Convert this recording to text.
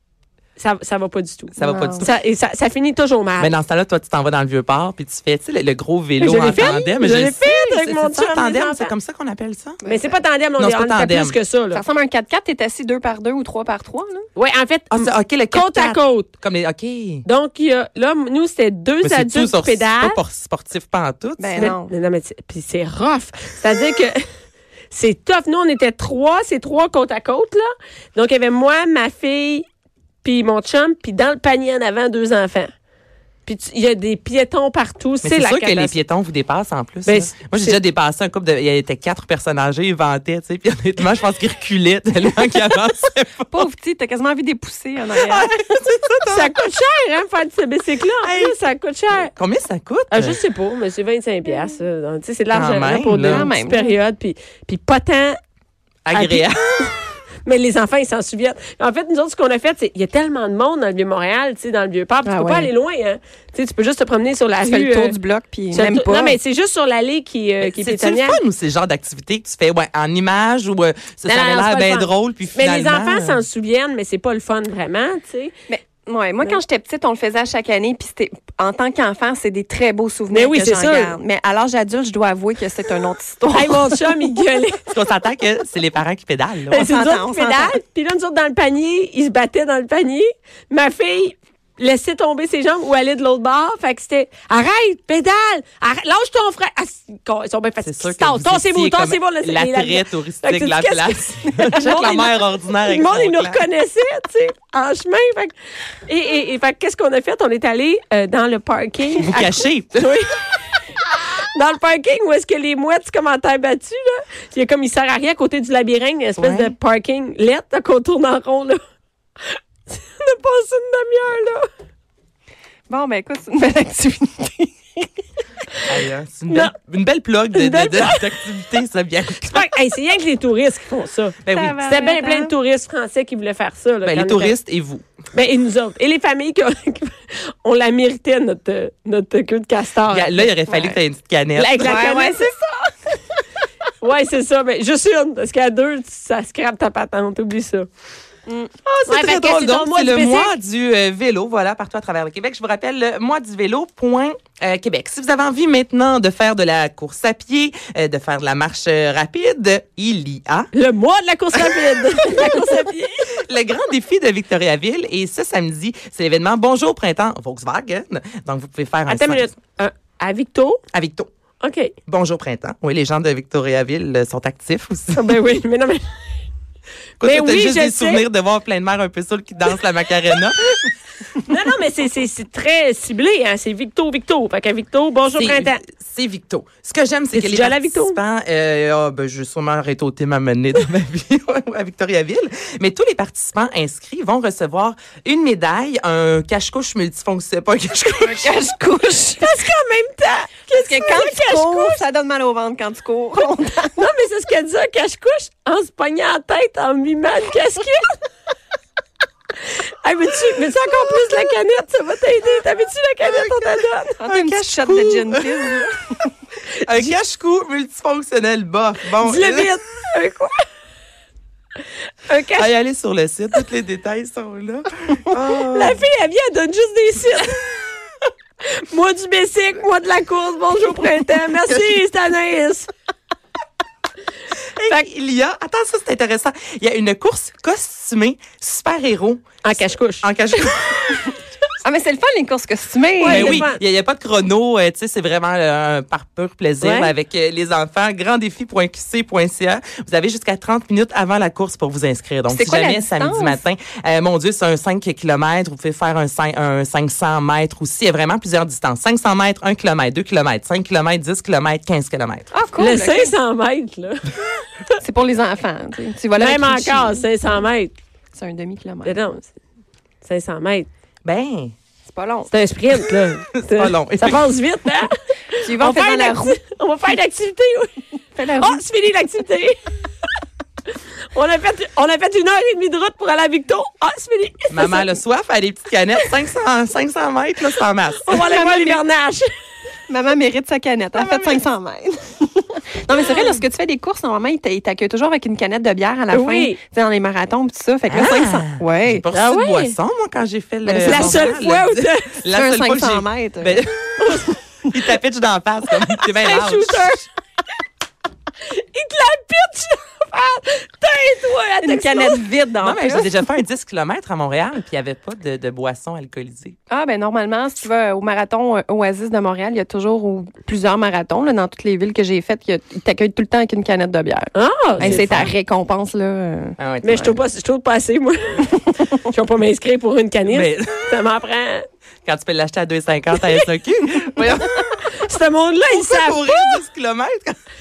ça, ça va pas du tout. Ça va pas Non. du tout. Ça, et ça, ça finit toujours mal. Mais dans ce temps-là, toi, tu t'en vas dans le vieux port, puis tu fais tu sais, le, le gros vélo Ah. Je l'ai en fait. tandem. Mais Je le l'ai sais, fait avec c'est- mon c'est ça, chum, tandem, mes c'est enfants. comme ça qu'on appelle ça. Mais c'est pas tandem, on Non, est c'est pas on était tandem. plus que ça. Ça ben Là. ressemble à un 4x4, t'es assis deux par deux ou trois par trois, là. Ouais, en fait, Ah, c'est OK, le côte à 4x4. côte. Comme les OK. Mais Donc, il y a, là, nous, c'était deux c'est tout adultes sur- qui c'est pédalent. pas pour- sportif pas en tout. Ben Mais- non. mais non, mais c'est- puis c'est rough. C'est-à-dire que c'est tough. Nous, on était trois, c'est trois côte à côte, là. Donc, il y avait moi, ma fille, puis mon chum, puis dans le panier en avant, deux enfants. Puis tu- il y a des piétons partout. Mais C'est la sûr que les catastrophe. piétons vous dépassent en plus. Ben, là. c'est- Moi, j'ai c'est- déjà dépassé un couple de. Il y avait quatre personnes âgées, ils vantaient, tu sais. Puis honnêtement, je pense qu'ils reculaient tellement qu'ils avançaient pas. Pauvre petit, t'as quasiment envie d'épousser en arrière. Ça coûte cher, hein, faire de ce bicycle-là. En plus, ça coûte cher. Combien ça coûte? Ah, je sais pas, mais c'est 25 piastres. là. Donc, tu sais, C'est de l'argent Quand là, même, pour des là. Quand petites même. périodes. Puis, puis pas tant Agréable. Mais les enfants, ils s'en souviennent. En fait, nous autres, ce qu'on a fait, c'est il y a tellement de monde dans le Vieux-Montréal, tu sais, dans le Vieux-Port, puis tu Ah peux ouais. pas aller loin. Hein. Tu sais, tu peux juste te promener sur la Tu rue. fais le euh, tour du bloc, puis sur le même tour- pas. Non, mais c'est juste sur l'allée qui, euh, qui est C'est-tu le pétanière. fun ou c'est le genre d'activité que tu fais ouais, en image ou euh, ça, Ben Non, ça non, non, c'est a l'air pas le bien fun. drôle? Puis Mais les finalement, enfants s'en euh, souviennent, mais c'est pas le fun vraiment, tu sais. Mais, ouais, moi, quand j'étais petite, on le faisait à chaque année. Puis c'était- en tant qu'enfant, c'est des très beaux souvenirs Mais oui, que c'est j'en sûr. garde. Mais à l'âge adulte, je dois avouer que c'est une autre histoire. Hey, mon chum, il gueulait. Parce qu'on s'entend que c'est les parents qui pédalent. là. Ben, c'est nous s'entend, autres on qui pédalent. Puis là, nous autres, dans le panier, ils se battaient dans le panier. Ma fille laissait tomber ses jambes ou allait de l'autre bord. Fait que c'était arrête, pédale, arrête, lâche ton frère. Ah, c'est- ils sont bien C'est fatigués. sûr que Tassez-vous, vous étiez tassez-vous, comme tassez-vous. là, c'est- la et là- traite Fait touristique que de la qu'est-ce que- place. Le Jacques monde, la il- mère ordinaire Tout avec le monde, son il nous clan. reconnaissait, tu sais, en chemin. Fait que- et, et, et fait que qu'est-ce qu'on a fait? On est allé euh, dans le parking. Vous à- cachez. Oui. dans le parking où est-ce que les mouettes, c'est comme en terre battue, là. Il y a comme, il sert à rien à côté du labyrinthe, une espèce Ouais. de parking lettre là, qu'on tourne en rond, là. On a passé une demi-heure, là. Bon, ben écoute, c'est une belle activité. Aïe, hein, C'est une, Non. belle- une belle plug de- de- Une belle de- d'activité, ça, bien. Fait que, hey, c'est rien que les touristes qui font ça. Ben oui. Tabarnak. C'était bien plein de touristes français qui voulaient faire ça. là, Ben, quand les on touristes et vous. était- Ben, et nous autres. Et les familles qui ont, on la méritait, notre, notre queue de castor. Il y a- Là, il aurait fallu Ouais. que tu aies une petite canette. Avec la Ouais, canette. ouais, c'est ouais, c'est ça. Mais juste une. Parce qu'à deux, tu- ça scrape ta patente. Oublie ça. Ah, c'est Ouais, très fait que drôle. c'est ton Donc, mois c'est du le Québec. mois du euh, vélo, voilà, partout à travers le Québec. Je vous rappelle le mois du vélo. Point, euh, Québec. Si vous avez envie maintenant de faire de la course à pied, euh, de faire de la marche euh, rapide, il y a Le mois de la course rapide. la course à pied. le grand défi de Victoriaville. Et ce samedi, c'est l'événement Bonjour Printemps Volkswagen. Donc, vous pouvez faire un Attends une cinq- minute. Un- à Victo. à Victo. OK. Bonjour Printemps. Oui, les gens de Victoriaville euh, sont actifs aussi. Ah, ben oui. Mais non, mais. Écoute, Mais t'as Ben oui, juste je des sais. souvenirs de voir plein de mères un peu saoules qui dansent la Macarena. Non, non, mais c'est- c'est c'est très ciblé. Hein. C'est Victo, Victo. Fait qu'à Victo, bonjour C'est- printemps. C'est Victo. Ce que j'aime, c'est que T'es-tu les déjà allée à Victo? participants... Euh, ah, ben, je vais sûrement rétauter ma monnaie dans ma vie à Victoriaville. Mais tous les participants inscrits vont recevoir une médaille, un cache-couche multifonctionnel. Pas un cache-couche. Cache-couche. Parce qu'en même temps, qu'est-ce Parce que quand tu cours, ça donne mal au ventre quand tu cours. Non, mais c'est ce qu'elle dit, un cache-couche, en se pognant la tête, en mimant une casquette. hey, mais tu mais tu encore plus la canette, ça va t'aider. T'avais-tu la canette, on t'a donne? Quand t'as une petite shot de gin fizz, là. un cache-cou multifonctionnel. Bof. Bon. Dis-le elle- vite. Un quoi? Un cache Allez, allez sur le site. Tous les détails sont là. Ah. La fille, elle vient, elle donne juste des sites. moi du Bessic, moi de la course, bonjour printemps. Merci, c'est Anaïs. Fait Il y a... Attends, ça, c'est intéressant. Il y a une course costumée super-héros En cache-couche. en cache-couche. Ah, mais c'est le fun, les courses costumées. Ouais, Ben le oui, fun. il n'y a, pas de chrono. euh, tu sais, c'est vraiment euh, un par pur plaisir Ouais. là, avec euh, les enfants. Granddéfi.qc.ca. Vous avez jusqu'à 30 minutes avant la course pour vous inscrire. Donc, C'est si quoi la jamais samedi distance? matin, euh, mon Dieu, c'est un 5 km. Vous pouvez faire un, cin- un 500 mètres aussi. Il y a vraiment plusieurs distances. 500 mètres, 1 km, 2 km, 5 km, 10 km, 15 km. Ah, cool. le ok. 500 mètres, là. C'est pour les enfants. Tu, sais. Tu vois là, Même avec Richie, encore, 500 mètres. C'est un demi-kilomètre. Mais non, c'est 500 mètres. Ben, C'est pas long. C'est un sprint, là. C'est pas long. Ça passe vite, hein? Tu y vas en faisant une la acti- roue. on va faire une activité. oui. Fais la Oh, roue. c'est fini l'activité. on, a fait, on a fait une heure et demie de route pour aller à Victo. Ah, c'est fini. maman a soif, elle a des petites canettes. 500, 500 mètres, là, c'est en masse. On va aller voir l'hivernage. Ah! Maman mérite sa canette. Elle a fait 500 mètres. non, mais c'est vrai, lorsque tu fais des courses, normalement, ils t'a- ils t'accueillent toujours avec une canette de bière à la Oui. fin. Tu sais, dans les marathons pis tout ça. Fait que là, 500. J'ai Ouais. pas reçu Ah de ouais? Ben, boisson, moi, quand j'ai fait le. c'est la Montréal, seule le- fois où t'as- La Tu fais un seule fois que 500 j'ai- mètres. Ben, il tapait tout dans la face, comme t'es bien Un large. shooter. Il te la pitch. Tain-toi, la Une canette vide dans Non, mais le j'ai déjà fait un 10 km à Montréal, puis il n'y avait pas de, de boisson alcoolisée. Ah, ben normalement, si tu vas au marathon euh, Oasis de Montréal, il y a toujours ou plusieurs marathons. Là, dans toutes les villes que j'ai faites, il y a- ils t'accueillent tout le temps avec une canette de bière. Ah, Hey, c'est c'est ta fun. récompense, là. euh. Ah ouais, t'es- mais je trouve pas, je trouve pas assez, moi. Je vais pas m'inscrire pour une canette. Mais- Ça m'en prend. Quand tu peux l'acheter à 2,50 à E SAQ. Voyons, Ce monde-là, ils pourquoi savent courir 10 km?